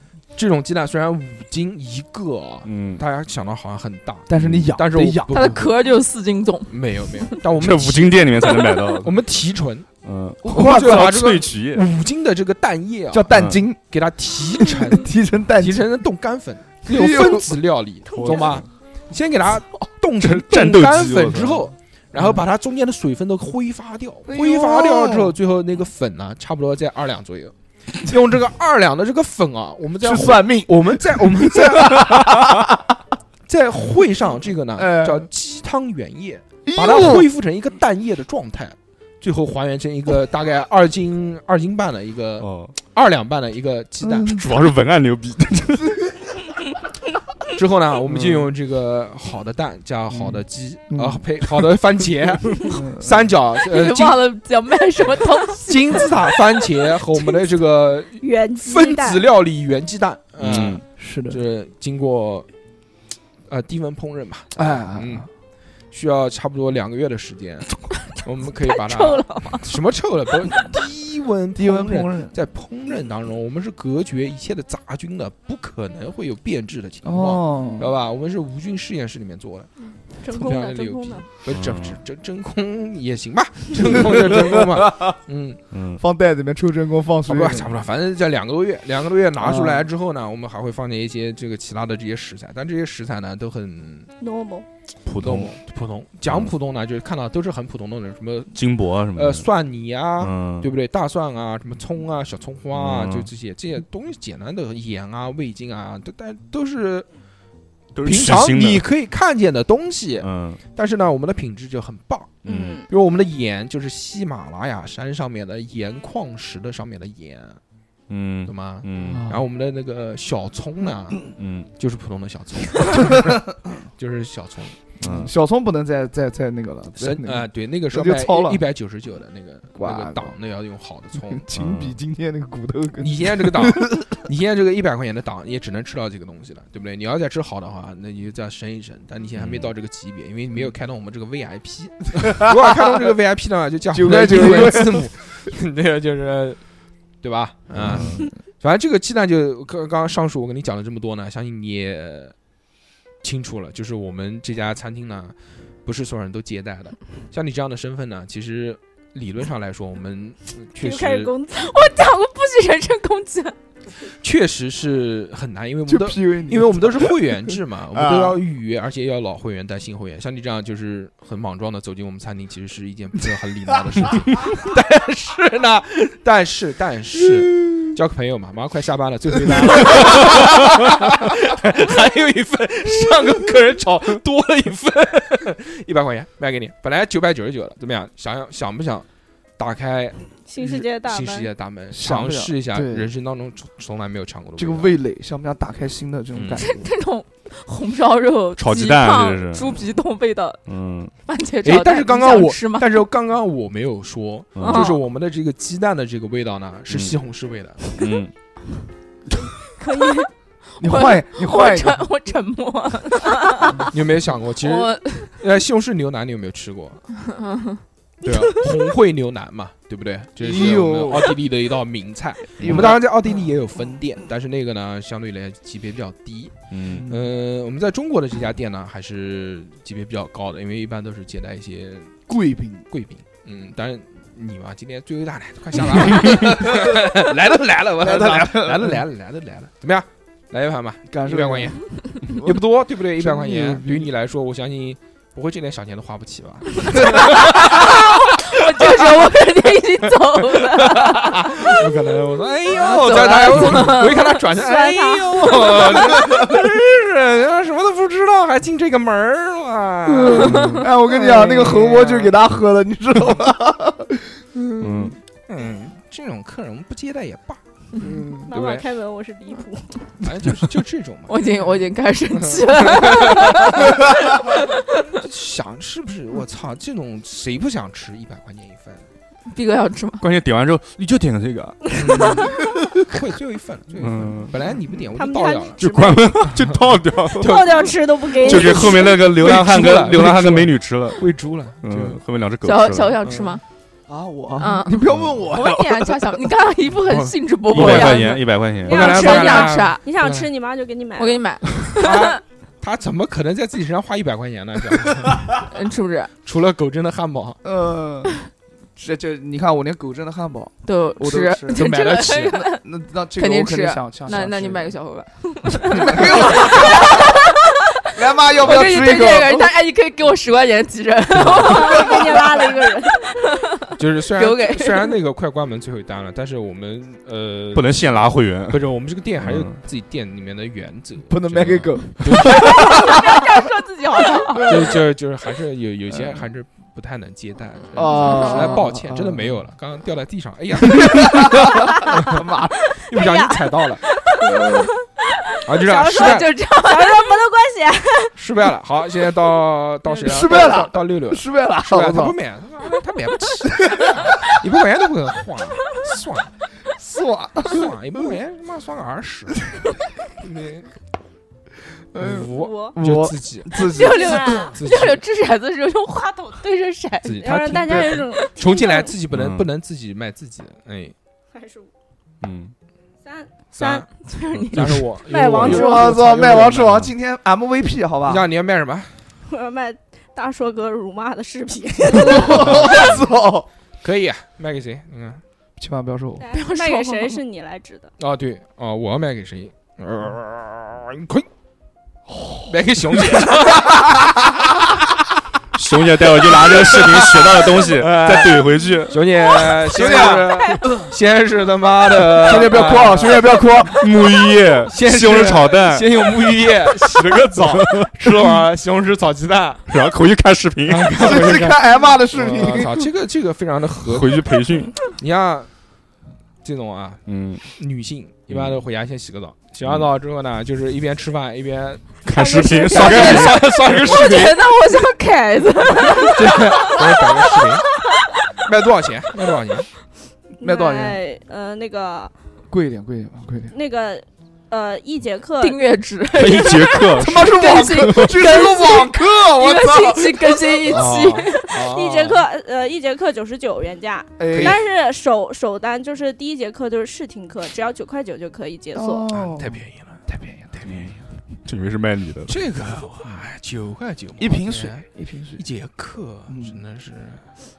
这种鸡蛋虽然五斤一个啊，嗯，大家想到好像很大，嗯但是你养，但是我得养，不它的壳就四斤重，没有没有， 但我们这五金店里面才能买到， 我们提纯嗯，我就把这个嗯萃取液，五斤的这个蛋液啊，叫蛋精，给它提成，提成蛋提精，成成冻干 粉，那种分子料理，懂吗？先给它冻成战斗冻机干粉我操之后，然后把它中间的水分都挥发掉，哎呦挥发掉之后，最后那个粉呢，差不多在二两左 右。用这个二两的这个粉啊，我们再去算命，我们在我们 在在烩上这个呢，哎叫鸡汤原液，把把它恢复成一个蛋液的状态，最后还原成一个大概二斤二斤半的一个哦，二两半的一个鸡蛋。主要是文案牛逼，之后呢，我们就用这个好的蛋加好的鸡嗯啊，配好的番茄 三角呃你金忘了要卖什么东西，金字塔番茄和我们的这个原鸡分子蛋，料理原鸡蛋，嗯嗯，，是的就，是经过呃低温烹饪吧，哎，嗯，需要差不多两个月的时间，我们可以把它臭了，什么臭了？不是低温低温烹烹饪。饪。在烹饪当中，我们是隔绝一切的杂菌的，不可能会有变质的情况，哦知，道吧？我们是无菌实验室里面做的，真非空常的，真牛空逼的，。不是真嗯真真真空也行吧，真空就真空嘛。嗯，嗯，放袋子里面抽真空，放差水啊不多里面。差不多，反正这两个多月，两个多月拿出来嗯之后呢，我们还会放进一些这个其他的这些食材，但这些食材呢都很 normal 普普通嗯普通。讲普通呢，就是看到都是很普通的那种，什么金箔啊什么的，呃蒜泥啊，嗯，对不对？大蒜啊，什么葱啊，小葱花啊，嗯就这些这些东西，简单的盐啊、味精啊，都但都是都是平实常心的你可以看见的东西。嗯但是呢，我们的品质就很棒。嗯，比如我们的盐就是喜马拉雅山上面的盐矿石的上面的盐，嗯懂吗？嗯啊然后我们的那个小葱呢，嗯就是普通的小 葱，就是小葱。嗯，小葱不能再再再那个了，再神那啊、个对，那个时候那就糙卖了一百九十九的那个那哇个档，那要用好的葱。仅比今天那个骨头跟你现在这 个档，你现在这个一百块钱的档也只能吃到这个东西了，对不对？你要再吃好的话，那你就再升一升。但你现在还没到这个级别，因为你嗯没有开通我们这个 VIP。如 果要开通这个 VIP 的话，就加九块九英文字母，那个就是， 对吧？嗯啊，反正这个鸡蛋就刚刚刚上述我跟你讲了这么多呢，相信你也清楚了，就是我们这家餐厅呢，不是所有人都接待的。像你这样的身份呢，其实理论上来说，我们嗯确又开始实工作，我讲过不许人身攻击，确实是很难，因为我们就都 PUA 你，因为我们都是会员制嘛，我们都要预约，而且要老会员带新会员。像你这样就是很莽撞的走进我们餐厅，其实是一件不是很礼貌的事情。但是呢，但是但是，交个朋友嘛，马上快下班了，最后一单了， 还有一份，上个客人炒多了一份， 一百块钱卖给你，本来九百九十九了，怎么样？想想想不想打开新世界大新世门，界大门，想尝不了试一下对人生当中从从来没有尝过的这个味道 味蕾，想不想打开新的这嗯种感觉？那种红 烧肉、炒鸡鸡啊蛋胖这是猪皮冻味的嗯番诶茄炒蛋，哎但是你刚刚想我吃吗？但是刚刚我没有说，嗯啊就是我们的这个鸡蛋的这个味道呢，是嗯西红柿味的。嗯，可以 你换一，你我换一沉个，我沉默，你有没有想过，其实我呃，西红柿牛腩你有没有吃 过？对啊，红烩牛腩嘛，对不对？这哎是呦我们奥地利的一道名菜。 哎呦我们当然在奥地利也有分店，但是那个呢，相对来级别比较低。嗯呃，我们在中国的这家店呢，还是级别比较高的，因为一般都是接待一些贵宾，贵宾。嗯，当然你嘛，今天最伟大了，快 下班了，来都来了，我来都来了，来都来了，来都来了，怎么样？来一盘吧，感一受百块钱，也不多，对不对？一真百块钱牛逼对于你来说，我相信不会这点小钱都花不起吧？我这时候我肯定已经走 了，不可能。我说，哎呦，走在了他，走了我一看他转身，哎 摔呦他，真是什么都不知道，还进这个门儿 哇！哎，我跟你讲，那个红魔就是给他喝的，你知道吗？嗯，嗯，这种客人我们不接待也罢，嗯妈妈开门，我是离谱，反正就是就这种嘛。我已经我已经开始生气了，想是不是？我操，这种谁不想吃一百块钱一份？毕哥要吃吗？关键点完之后你就点个这个，啊会最后一份，最后一份嗯。本来你不点我他就们倒家掉了。就关门 就倒掉，倒掉吃都不给你，就给后面那个流浪汉被吃了跟流浪汉跟美女吃了，喂猪了，就嗯，后面两只狗小吃小了五，想吃吗？啊，我啊你不要问我我，问你啊，叫小，你刚刚一副哦很兴致勃一勃百的样块子，钱一百块钱我你看，来想吃我你看来想吃啊，你想吃，你妈就给你买。我给你买，他他怎么可能在自己身上花一百块钱呢？这样嗯是不是？ 除了狗真的汉堡，嗯，这这，你看我连狗真的汉堡都我都吃，吃都这买得个起。那那这个肯定我肯定吃想啊想。那想那吃你买个小猴吧，没有来妈，要不我要给你吃推一荐一个人，个？大家你可以给我十块钱 急诊，给你拉了一个人，就是虽留然给虽然那个快关门最后一单了，但是我们呃不能现拉会员，不是我们这个店还有嗯自己店里面的原则，不能卖给狗，说自己好像 就就就是还是有有些还是不太能接待的哦实在抱歉，真的没有了，刚刚掉在地上，哎呀，妈，又不小心踩到了，啊，就这样失小时候败就这样，小时候没得关系啊，失败了。好，现在到到谁啊？失败了到到到六 六了，失败了，失败了，我他不操，买，他买不起， 一百块钱都不肯花，算了算算了，一百块钱他妈算个二十，对不对？五，我嗯就我自己自己六六 啊自己六六掷骰子的时候用话筒对着骰自己，要他让听大家有一种 重进来自己不能嗯不能自己卖自己，哎，还是五嗯，三 三子，就是你加上我卖王之我操，卖王之王，你今天 MVP 好吧？想你要卖什么？我要卖大硕哥辱骂的视频，我操！可以啊卖给谁？你看，千万不要说我，要说卖给谁是你来指的。哦对，哦我要卖给谁？呃你亏，卖给熊姐，熊姐待会儿就拿这个视频学到的东西再怼回去。 熊姐，熊姐，先是他妈 的，兄弟不要哭啊，兄弟不要哭，沐浴液、哎先是西红柿炒蛋，先用沐浴液洗了个澡，吃了 碗西红柿炒鸡蛋， 然后回去看视频，自己看挨骂的视频。我操，这个这个非常的合回去培训。你像这种啊，嗯，女性一般都回家先洗个澡，洗完澡之后呢，就是一边吃饭一 边看视频，看个视频刷个刷刷个视我频觉，得我 像凯这子，个我摆个视频，卖多少钱？卖多少钱？卖多少钱卖？呃，那个贵一点，贵一点，贵一点。那个呃，一节课订阅制，一节课他妈是网 课， 这是个网课，我一个操！星期更新一期，哦 一节课，呃一节课九十九原价，哎，但是首首单就是第一节课就是试听课，只要九块九就可以解锁。哦太便宜了，太便宜了，太便宜了。 这以为是卖你的，这个哇，九块九毛钱一瓶水，一瓶水一。节课嗯真的是。